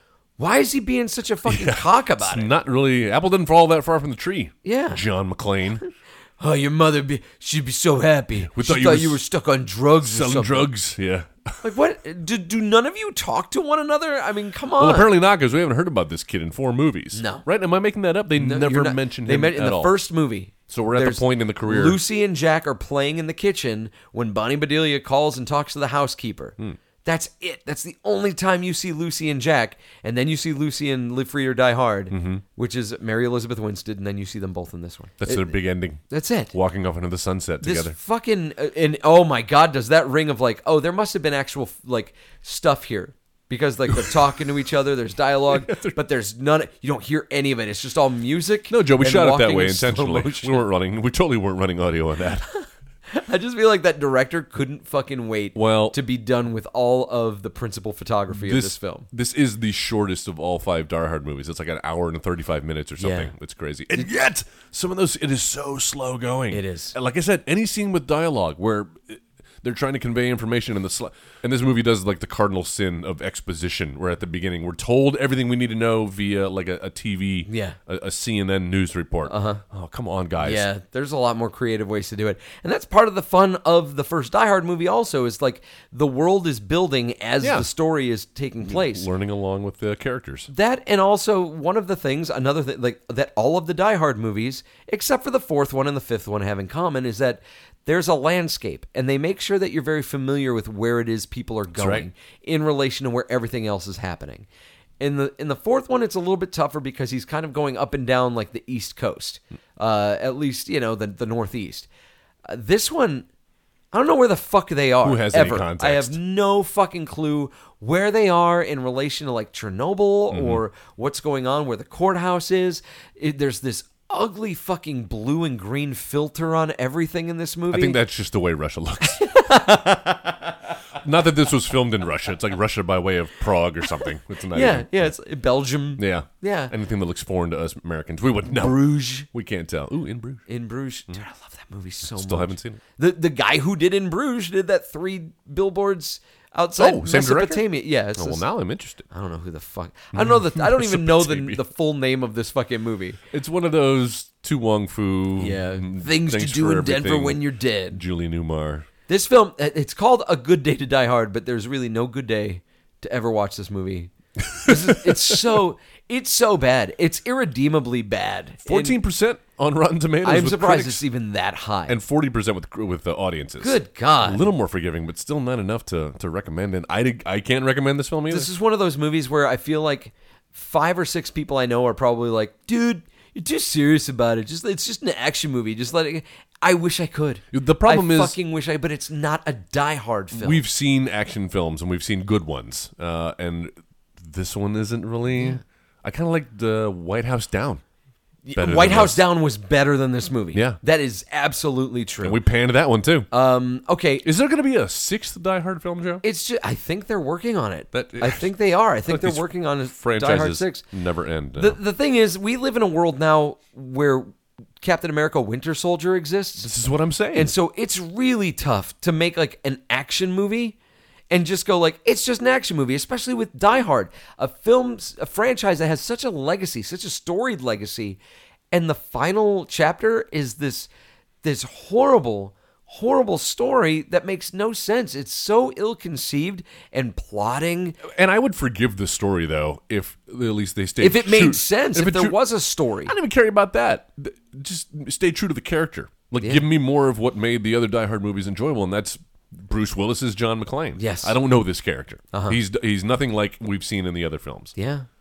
why is he being such a fucking cock about it? Not really. Apple didn't fall that far from the tree. Yeah. John McClane Oh, your mother, be, she'd be so happy. We she thought thought, you was you were stuck on drugs or selling something. drugs. Yeah. Like, what? Do, do none of you talk to one another? I mean, come on. Well, apparently not, because we haven't heard about this kid in four movies. No. Right? Am I making that up? They No, never you're not- mentioned They him met in at the all. first movie. So we're at the There's- point in the career- Lucy and Jack are playing in the kitchen when Bonnie Bedelia calls and talks to the housekeeper. Hmm. That's it. That's the only time you see Lucy and Jack, and then you see Lucy and Live Free or Die Hard, which is Mary Elizabeth Winstead, and then you see them both in this one. Mm-hmm. That's It- their big ending. that's it. Walking off into the sunset this together. fucking and oh my god does that ring of like oh there must have been actual like stuff here because like they're talking to each other there's dialogue but there's none you don't hear any of it it's just all music No, Joe, we and shot it that walking way in slow intentionally. motion. We weren't running. We totally weren't running audio on that. i just feel like that director couldn't fucking wait Well- to be done with all of the principal photography of this film This is the shortest of all five Die Hard movies. It's like an hour and thirty five minutes or something. Yeah. It's crazy. And yet, some of those it is so slow going. It is. And like I said, any scene with dialogue where uh, they're trying to convey information in the sl- and this movie does like the cardinal sin of exposition. Where at the beginning we're told everything we need to know via like a, a TV, Yeah. Uh-huh. a, a CNN news report. Uh huh. Oh come on, guys. Yeah, there's a lot more creative ways to do it. And that's part of the fun of the first Die Hard movie also is like the world is building as Yeah. Mm-hmm. the story is taking place. Learning along with the characters. That and also one of the things, another thing, like that all of the Die Hard movies, except for the fourth one and the fifth one, have in common is that there's a landscape, and they make sure that you're very familiar with where it is people are going right. in relation to where everything else is happening. In the in the fourth one, it's a little bit tougher because he's kind of going up and down like the East Coast, uh, at least you know the the Northeast. Uh, this one, I don't know where the fuck they are. Who has any ever. I context? have no fucking clue where they are in relation to like Chernobyl Mm-hmm. or what's going on where the courthouse is. It, there's this ugly fucking blue and green filter on everything in this movie. I think that's just the way Russia looks. Not not that this was filmed in Russia. It's like Russia by way of Prague or something. It's not yeah, even- yeah. It's Belgium. yeah, Yeah. Anything that looks foreign to us Americans, we wouldn't know. Bruges. We can't tell. Ooh, in Bruges. In Bruges. Dude, I love that movie so much. Mm. Still haven't seen it. The the guy who did In Bruges did that three billboards outside Oh, same director? Mesopotamia. Yeah. It's Oh, well, this- now I'm interested. I don't know who the fuck. I don't know the. I don't even know the Mesopotamia. the full name of this fucking movie. It's one of those Tu Wong Fu. mm, Things, to do for in Denver everything. when you're dead. Julie Newmar. This film. uh, It's called A Good Day to Die Hard, but there's really no good day to ever watch this movie. This is- it's so it's so bad. It's irredeemably bad. And Fourteen percent on Rotten Tomatoes. I'm with surprised critics, it's even that high. and forty percent with with the audiences. Good God. A little more forgiving, but still not enough to, to recommend. And I, I can't recommend this film either. This is one of those movies where I feel like five or six people I know are probably like, dude, you're too serious about it. Just it's just an action movie. Just let it. I wish I could. The problem I is- fucking wish I. But it's not a Die Hard film. We've seen action films and we've seen good ones, uh, and this one isn't really. I kind of like the White House Down. better than White House this. Down was better than this movie. Yeah. that is absolutely true. We panned that one too. um, okay, is there going to be a sixth Die Hard film, Joe? it's just I think they're working on it. That- I think they are. I think they're These working on Die Hard franchises Six. never end. The uh, the thing is, we live in a world now where Captain America: Winter Soldier exists. this is what I'm saying. And so it's really tough to make like an action movie and just go like it's just an action movie, especially with Die Hard, a film a franchise that has such a legacy, such a storied legacy, and the final chapter is this this horrible horrible story that makes no sense. It's so ill-conceived and plotting. and I would forgive the story though if at least they stayed. If it made true- sense, if, it there true- was a story. I don't even care about that. Th- Just stay true to the character. Like, give me more of what made the other Die Hard movies enjoyable, and that's Bruce Willis's John McClane. Yes. Uh-huh. I don't know this character. He's he's nothing like we've seen in the other films. Yeah.